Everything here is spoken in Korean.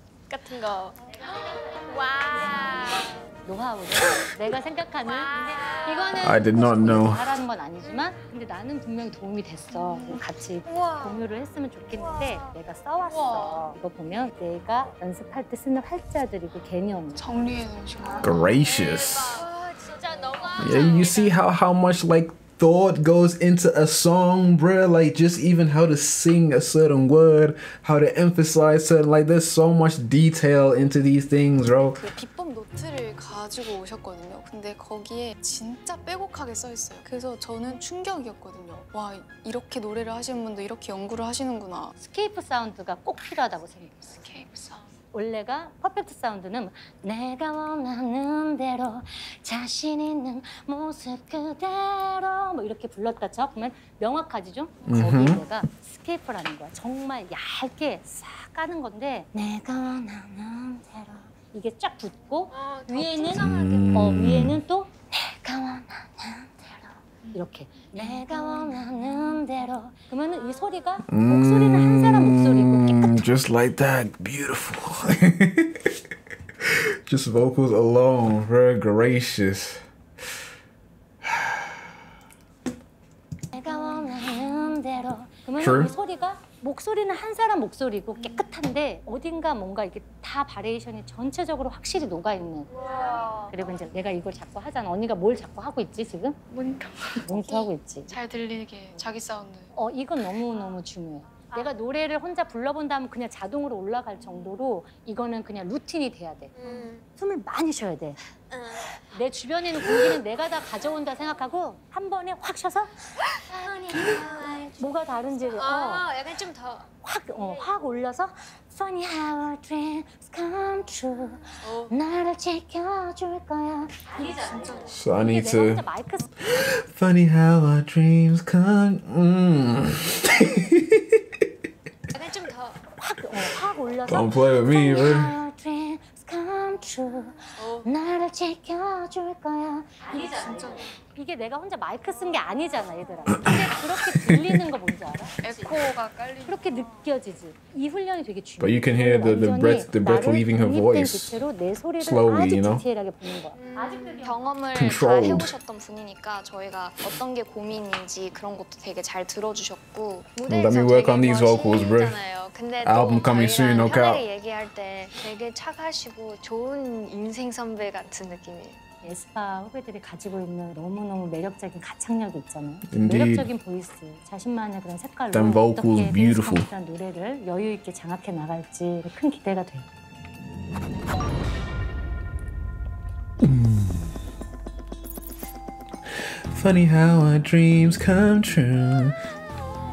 같은 거 와. 노하우를 내가 생각하는 근데 이거는 I did not know. 하라는 건 아니지만 근데 나는 분명히 도움이 됐어 같이 우와. 공유를 했으면 좋겠는데 내가 써왔어 이거 보면 내가 연습할 때 쓰는 활자들이고 개념 정리해 놓으신 거. Gracious. Yeah, you see how how much like thought goes into a song, bruh. Like just even how to sing a certain word, how to emphasize certain. Like there's so much detail into these things, bro. 그 비법 노트를 가지고 오셨거든요. 근데 거기에 진짜 빼곡하게 써 있어요. 그래서 저는 충격이었거든요. 와 이렇게 노래를 하시는 분도 이렇게 연구를 하시는구나. 스케이프 사운드가 꼭 필요하다고 생각했어 케이프 사운드. 원래가 퍼펙트 사운드는 내가 원하는 대로 자신 있는 모습 그대로 뭐 이렇게 불렀다 쳐. 그러면 명확하지 좀? 거기에 내가 스케이프라는 거야. 정말 얇게 싹 까는 건데 내가 원하는 대로. 이게 쫙 붙고 위에는 어 위에는 또 내가 원하는 대로. 이렇게. 내가 원하는 대로. 그러면은 이 소리가 목소리는 한 사람 Mm, just like that, beautiful. just vocals alone, very gracious. True. 소리가 목소리는 한 사람 목소리고 깨끗한데 어딘가 뭔가 이게 다 바리에이션이 전체적으로 확실히 녹아 있는. 그리고 이제 내가 이걸 자꾸 하잖아. 언니가 뭘 자꾸 하고 있지 지금? 모니터. 모니터 하고 있지. 잘 들리게 자기 사운드. 어 이건 너무 너무 중요해. 내가 노래를 혼자 불러본다 면 그냥 자동으로 올라갈 정도로 이거는 그냥 루틴이 돼야 돼. 숨을 많이 쉬어야 돼. 내 주변에 있는 공기는 내가 다 가져온다 생각하고 한 번에 확 쉬어서 뭐가 다른지 를 어, 아 약간 좀 더. 확, 어, 확 올려서 Funny how our dreams come true. 나를 지켜줄 거야. 이게 진짜. 내가 to. 혼자 마이크 쓰- Funny how our dreams come. Mm. 어, 확 올려서 Don't play with me, Funny bro. how our dreams come true 나를 지켜줄 거야. 진짜 이게 내가 혼자 마이크 쓴 게 아니잖아, 얘들아. 근데 그렇게 들리는 거 뭔지 알아? 에코가 깔리는 그렇게 느껴지지. 이 훈련이 되게 중요해. But you can hear the- the breath- the breath 나를 leaving her voice 내 소리를 slowly, 아주 you know? 디테일하게 보는 거야. 음, 경험을 잘 Controlled. 해보셨던 분이니까 저희가 어떤 게 고민인지 그런 것도 되게 잘 들어주셨고 Let me work on these vocals, bro. 잖아요 근데 Album 또 coming soon, 저희랑 no cap. 편하게 얘기할 때 되게 착하시고 좋은 인생 선배 같은 느낌이에요. 에스파 후배들이 가지고 있는 너무너무 매력적인 가창력이 있잖아요. Indeed. 매력적인 보이스, 자신만의 그런 색깔로 어떻게 beautiful. 댄스컴퓨터 노래를 여유 있게 장악해 나갈지 큰 기대가 돼요. Funny how our dreams come true.